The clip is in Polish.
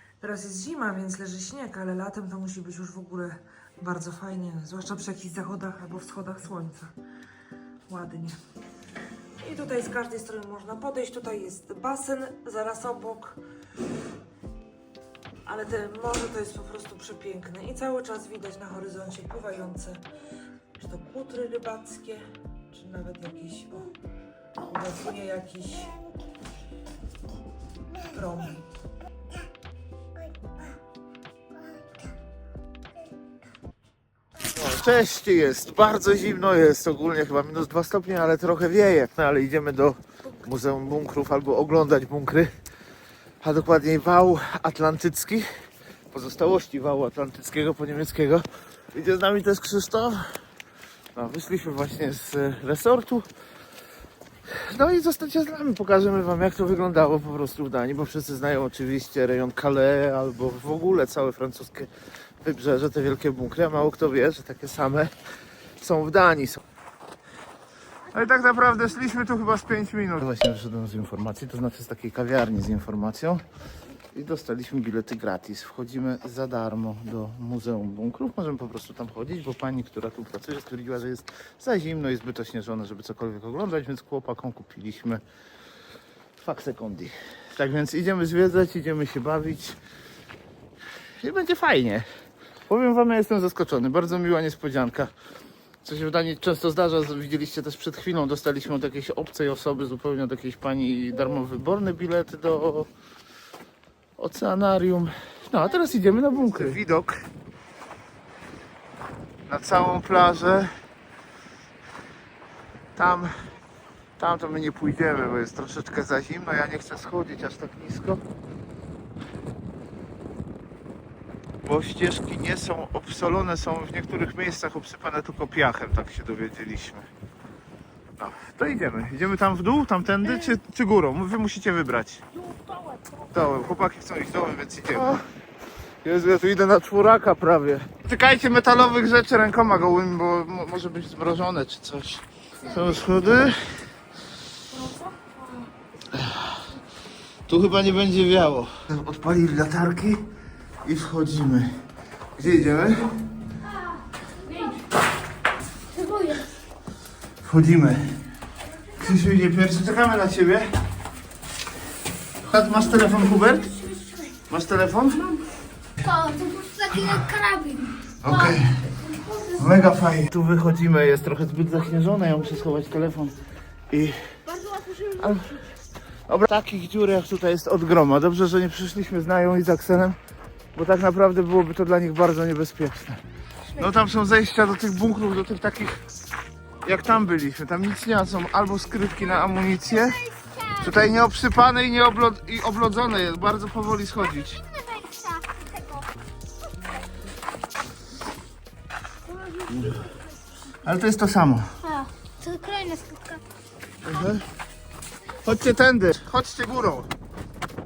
Teraz jest zima, więc leży śnieg, ale latem to musi być już w ogóle bardzo fajnie, zwłaszcza przy jakichś zachodach albo wschodach słońca. Ładnie. I tutaj z każdej strony można podejść. Tutaj jest basen zaraz obok. Ale te morze to jest po prostu przepiękne. I cały czas widać na horyzoncie pływające, czy to kutry rybackie, czy nawet jakieś, o, ulatuje jakiś prom. Cześć, jest bardzo zimno, jest ogólnie chyba minus 2 stopnie, ale trochę wieje. No ale idziemy do Muzeum Bunkrów albo oglądać bunkry, a dokładniej wał atlantycki, pozostałości wału atlantyckiego po niemieckiego. Idzie z nami też Krzysztof. No, wyszliśmy właśnie z e, resortu. No i zostańcie z nami, pokażemy wam jak to wyglądało po prostu w Danii, bo wszyscy znają oczywiście rejon Calais albo w ogóle całe francuskie wybrzeże, te wielkie bunkry, a mało kto wie, że takie same są w Danii. No i tak naprawdę szliśmy tu chyba z 5 minut. Właśnie wyszedłem z informacji, to znaczy z takiej kawiarni z informacją i dostaliśmy bilety gratis. Wchodzimy za darmo do Muzeum Bunkrów. Możemy po prostu tam chodzić, bo pani, która tu pracuje, stwierdziła, że jest za zimno i zbyt ośnieżone, żeby cokolwiek oglądać, więc chłopakom kupiliśmy fak sekundi. Tak więc idziemy zwiedzać, idziemy się bawić i będzie fajnie. Powiem wam, ja jestem zaskoczony. Bardzo miła niespodzianka. Co się w Danii często zdarza, widzieliście też przed chwilą, dostaliśmy od jakiejś obcej osoby, zupełnie od jakiejś pani darmowy wyborny bilet do oceanarium. No a teraz idziemy na bunkry. Widok na całą plażę. Tam, tam to my nie pójdziemy, bo jest troszeczkę za zimno. Ja nie chcę schodzić aż tak nisko. bo ścieżki nie są obsolone, są w niektórych miejscach obsypane tylko piachem, tak się dowiedzieliśmy. No, to idziemy. Idziemy tam w dół, tamtędy, czy, czy górą? Wy musicie wybrać. Dołem, chłopaki chcą iść dołem, więc idziemy. Jezu, ja tu idę na czworaka prawie. Tykajcie metalowych rzeczy rękoma gołymi, bo mo- może być zmrożone czy coś. Są schody. Tu chyba nie będzie wiało. Odpalili latarki i wchodzimy. Gdzie idziemy? Próbuję. Wchodzimy. Krzysiu idzie pierwszy, czekamy na ciebie. Chodź, Masz telefon, Hubert? Masz telefon? To, to po prostu taki karabin. Okej. Mega fajnie. Tu wychodzimy, jest trochę zbyt zaśnieżone, ja muszę schować telefon. I... Bardzo łatwo się Ale... Dobra, takich dziur jak tutaj jest od groma. Dobrze, że nie przyszliśmy z Nają i z Akselem, bo tak naprawdę byłoby to dla nich bardzo niebezpieczne. No tam są zejścia do tych bunkrów, do tych takich jak tam byliśmy. Tam nic nie ma, są albo skrywki na amunicję. Tutaj nieobsypane i, nieoblo- i oblodzone jest, bardzo powoli schodzić. Ale to jest to samo. A, to kolejna skutka. Chodźcie tędy, chodźcie górą.